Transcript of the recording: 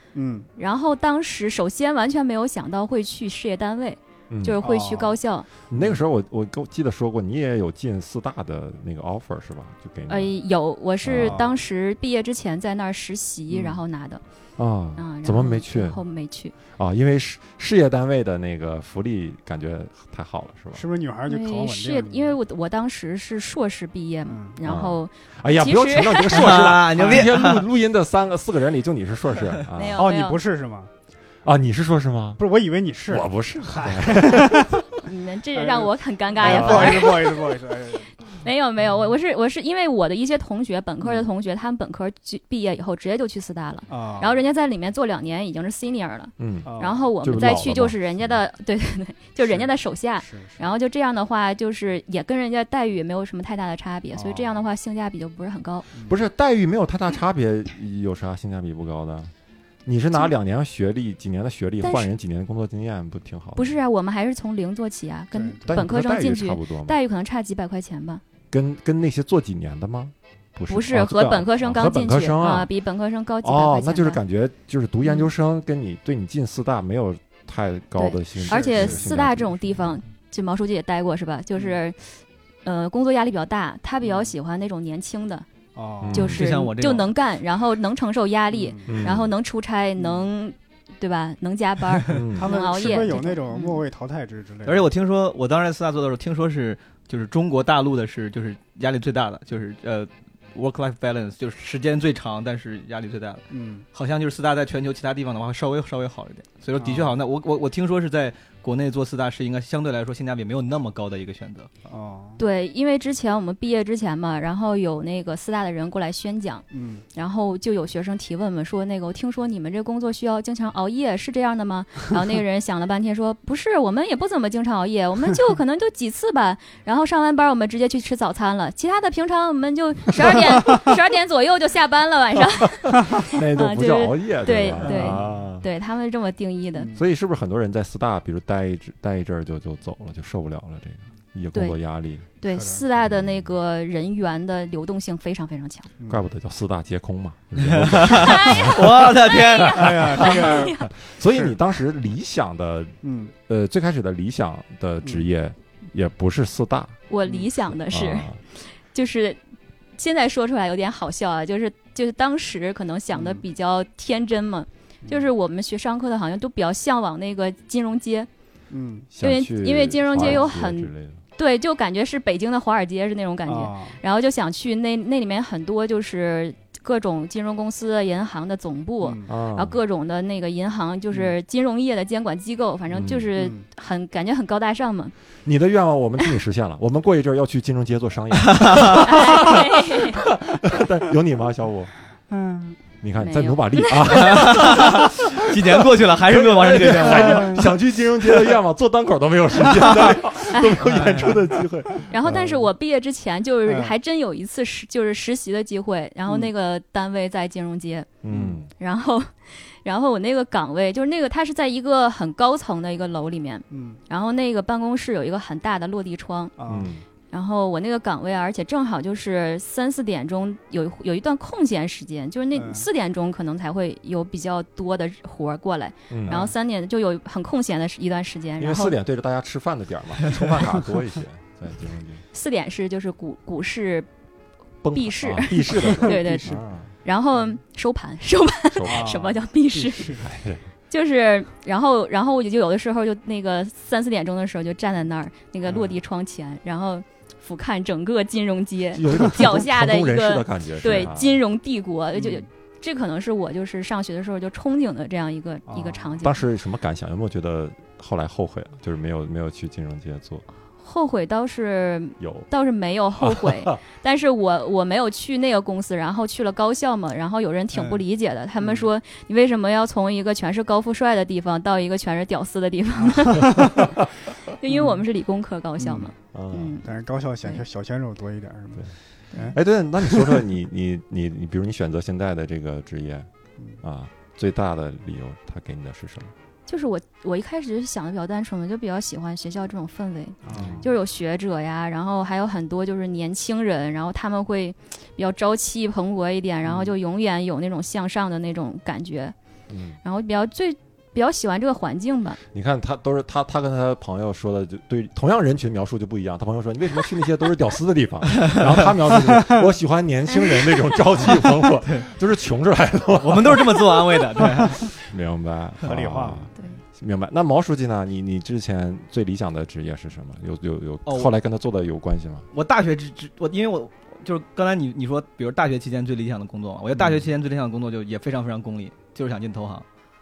嗯，然后当时首先完全没有想到会去事业单位，嗯，就是会哦去高校，你那个时候我我跟我记得说过，你也有进四大的那个 offer 是吧？就给你呃，有我是哦啊当时毕业之前在那儿实习，嗯然后拿的，啊啊，然怎么后没去然后没去，啊？因为事事业单位的那个福利感觉太好了，是吧？是不是女孩儿就考因稳为定事业，因为我我当时是硕士毕业嘛，嗯然啊后哎呀，不其要实强调你这个硕种士了。 啊，牛逼今！天录录音的三个四个人里，就你是硕士啊？没有哦，没你有不是是吗？啊？你是硕士吗？不是，我以为你是。我不是，你们这哎让我很尴尬哎呀，呀， 反不而好意思，不好意思，不好意思。哎呀没有没嗯有，我我是我是因为我的一些同学，本科的同学，他们本科就毕业以后直接就去四大了，啊，然后人家在里面做两年已经是 senior 了，嗯，啊，然后我就们再老了嗯去嘛就是人家的， 对对对，就人家的手下。是是然后就这样的话，就是也跟人家待遇也没有什么太大的差别，啊所以这样的话性价比就不是很高。嗯不是待遇没有太大差别，有啥性价比不高的？你是拿两年学历、几年的学历但是换人几年的工作经验，不挺好的？不是啊，我们还是从零做起啊，跟但对本你科的待生遇进去差不多吗？待遇可能差几百块钱吧，跟跟那些做几年的吗？不是，不是啊和对啊本科生啊刚和进本科去生啊，啊，比本科生高几百块哦钱，吧。那就是感觉就是读研究生跟你对你进四大没有太高的兴趣，而且是四大这种地方，就毛书记也待过是吧？就是，呃，工作压力比较大，他比较喜欢那种年轻的，哦嗯，就就是像我这就种能干，然后能承受压力，嗯嗯，然后能出差，能对吧？能加班儿 嗯他能熬们是夜不是有这那种嗯种末位淘汰制之类的？而且我听说，我当时在四大做的时候，听说是就是中国大陆的是就是压力最大的，就是呃 work life balance 就是时间最长，但是压力最大的。嗯，好像就是四大在全球其他地方的话稍微稍微好一点，所以说的确哦好。那我我我听说是在国内做四大是应该相对来说性价比没有那么高的一个选择。哦，对，因为之前我们毕业之前嘛，然后有那个四大的人过来宣讲，嗯，然后就有学生提问嘛，说那个我听说你们这工作需要经常熬夜，是这样的吗？ 然后那个人想了半天说，不是，我们也不怎么经常熬夜，我们就可能就几次 吧。然后上完班我们直接去吃早餐了，其他的平常我们 就十二点十二点左右就下班了，晚上。那就不叫熬夜，对吧？对啊对他们是这么定义的。嗯所以是不是很多人在四大，比如待一阵待一阵儿就就走了，就受不了了这个也工作压力，对，是的四大的那个人员的流动性非常非 常强。哎嗯怪不得叫四大皆空嘛。 我的天哪！哎呀，这个，所以你当时理想的嗯，呃最开始的理想的嗯职业也不是四大，我理想的是，啊就是现在说出来有点好笑啊，就是就是当时可能想的比较天真嘛，就是我们学商科的好像都比较向往那个金融街，嗯，想因为去因为金融街有华尔街很之类的对，就感觉是北京的华尔街是那种感觉，啊然后就想去那那里面很多就是各种金融公司、啊银行的总部，嗯啊然后各种的那个银行，就是金融业的监管机构，反正就是嗯很、感觉很高大上 嘛。你的愿望我们替你实现了，我们过一阵儿要去金融街做 商业，哎但有你吗，小五？嗯，你看，你没再有努把 力啊！几年过去了，还是没有完成这 个愿 望。还嗯是想去金融街的愿望，做单口都没有 时间，都没有演出的机会。然后，但是我毕业之前就是嗯还真有一次实就是实习的机会，然后那个单位在金融街，嗯然后，然后我那个岗位就是那个它是在一个很高层的一个楼里面，嗯然后那个办公室有一个很大的落地窗，啊嗯然后我那个岗位啊，而且正好就是三四点钟有一有一段空闲时间，就是那嗯四点钟可能才会有比较多的活儿过来，嗯， 然后三点就有很空闲的一段时间，因然为后四点对着大家吃饭的点儿嘛，充饭卡多一 些，在金 融街四点是就是股股市，崩闭市啊闭市的时候，对 对闭市啊 然后收盘收盘，手把啊什么叫闭市？是就是，然后，然后我就有的时候就那个三四点钟的时候就站在那儿，那个落地窗前，然后俯瞰整个金融街， 有一种成功脚下的成功人一个士的感觉，对是吧啊金融帝国，呃就嗯这可能是我就是上学的时候就憧憬的这样一个、一哦个场景。啊当时什么感想？有没有觉得后来后悔了？就是没有没有去金融街做？后悔倒是有倒是没有后 悔，但是我我没有去那个公司，然后去了高校嘛，然后有人哎挺不嗯理解的，他们嗯说你为什么要从一个全是高富帅的地方到一个全是屌丝的地方呢？ 就因为我们是理工科高校嘛，啊。嗯但是高校小小鲜肉多一点是吗？哎，对，那你说说你你你你，比如你选择现在的这个职业啊，最大的理由他给你的是什么？就是我，我一开始想的比较单纯嘛，就比较喜欢学校这种氛围，嗯啊就是有学者呀，然后还有很多就是年轻人，然后他们会比较朝气蓬勃一点，然后就永远有那种向上的那种感觉，嗯，然后比较最比较喜欢这个环境吧。你看他都是他他跟他朋友说的，就对同样人群描述就不一样。他朋友说你为什么去那些都是屌丝的地 方？然后他描述就是我喜欢年轻人那种朝气蓬 勃，就是穷着来的。我们都是这么自我安慰的， 对，明白，合理化啊对，明白。那毛书记呢？你你之前最理想的职业是什么？有有有，哦后来跟他做的有关系吗？我大学之之我，因为我就是刚才你你说，比如大学期间最理想的工作嘛，我觉得大学期间最理想的工作就也非常非常功利，就是想进投行。